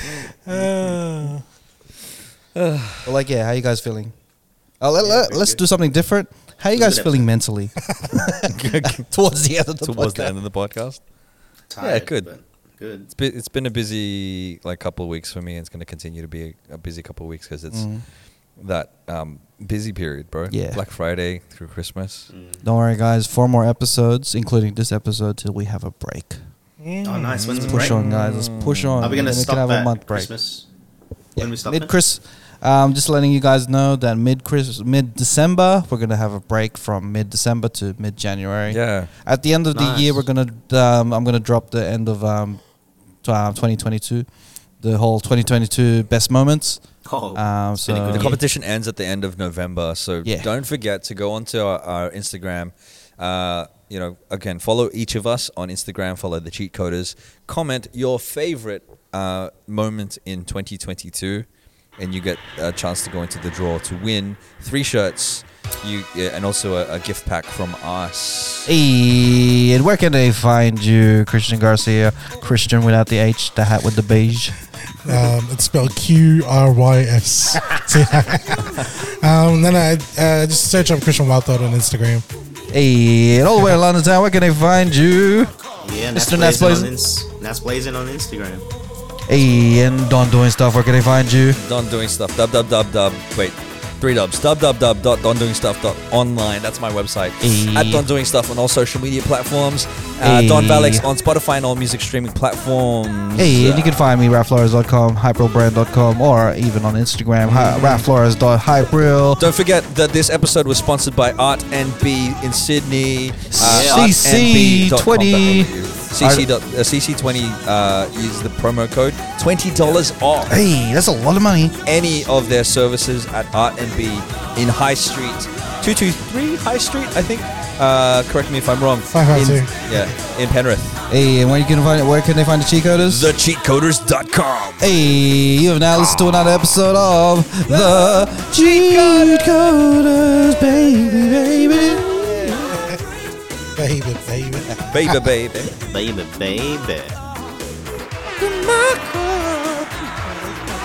Uh, But like, yeah, how you guys feeling? Uh, let, let, us do something different. How you guys feeling mentally? Towards the end of the Towards the podcast. end of the podcast. Tired, good. but Good. It's been, it's been a busy like couple of weeks for me. and It's going to continue to be a, a busy couple of weeks because it's that um, busy period, bro. Yeah. Black Friday through Christmas. Don't worry, guys. Four more episodes, including this episode, till we have a break. Oh, nice. When's the Push break? on, guys. Let's push on. Mm. Are we and gonna then stop we can have at a month break. Christmas? Yeah. When we stop mid it? Chris, um, just letting you guys know that mid Chris, mid December, we're gonna have a break from mid December to mid January. Yeah. At the end of Nice. the year, we're gonna. Um, I'm gonna drop the end of um, tw- uh, 2022, the whole 2022 best moments. Oh, Um, it's been a good so- The Yeah. year. competition ends at the end of November, so Yeah. don't forget to go onto our, our Instagram. Uh, you know, again, follow each of us on Instagram. Follow the cheat coders. Comment your favorite uh, moment in 2022, and you get a chance to go into the draw to win three shirts. You yeah, and also a, a gift pack from us. Hey, and where can they find you, Christian Garcia? Christian without the H, the hat with the beige. um, it's spelled Q R Y S. um, then I uh, just search up Christian Wild Thought on Instagram. Hey, and all the way to London Town, where can they find you? Yeah, Mr. Nats Nats Blazing. Blazing. on Ins- Nats Blazing on Instagram. Hey, and Don Doing Stuff, where can they find you? Don doing stuff. Dub dub dub dub. Wait, three dubs. Dub dub dub dot Don doing stuff dot online. That's my website. Ayy. At Don doing stuff on all social media platforms. Uh, Ayy. Don Valex on Spotify and all music streaming platforms. Uh, Hey, and you can find me, raflores.com, hyperalbrand.com, or even on Instagram, hi- raflores.hyperil. Don't forget that this episode was sponsored by Art and B in Sydney. Uh, CC20. CC dot, uh, CC20 uh, use the promo code $20 off. Hey, that's a lot of money. any of their services at Art and B in High Street, two two three High Street, I think. Uh, correct me if I'm wrong. in, 552. Yeah, in Penrith. Hey, and where you can find where can they find the cheat coders? TheCheatCoders.com. hey, you have now listened to another episode of the cheat coders, baby, baby. Baby, baby. Baby, baby. Baby, baby.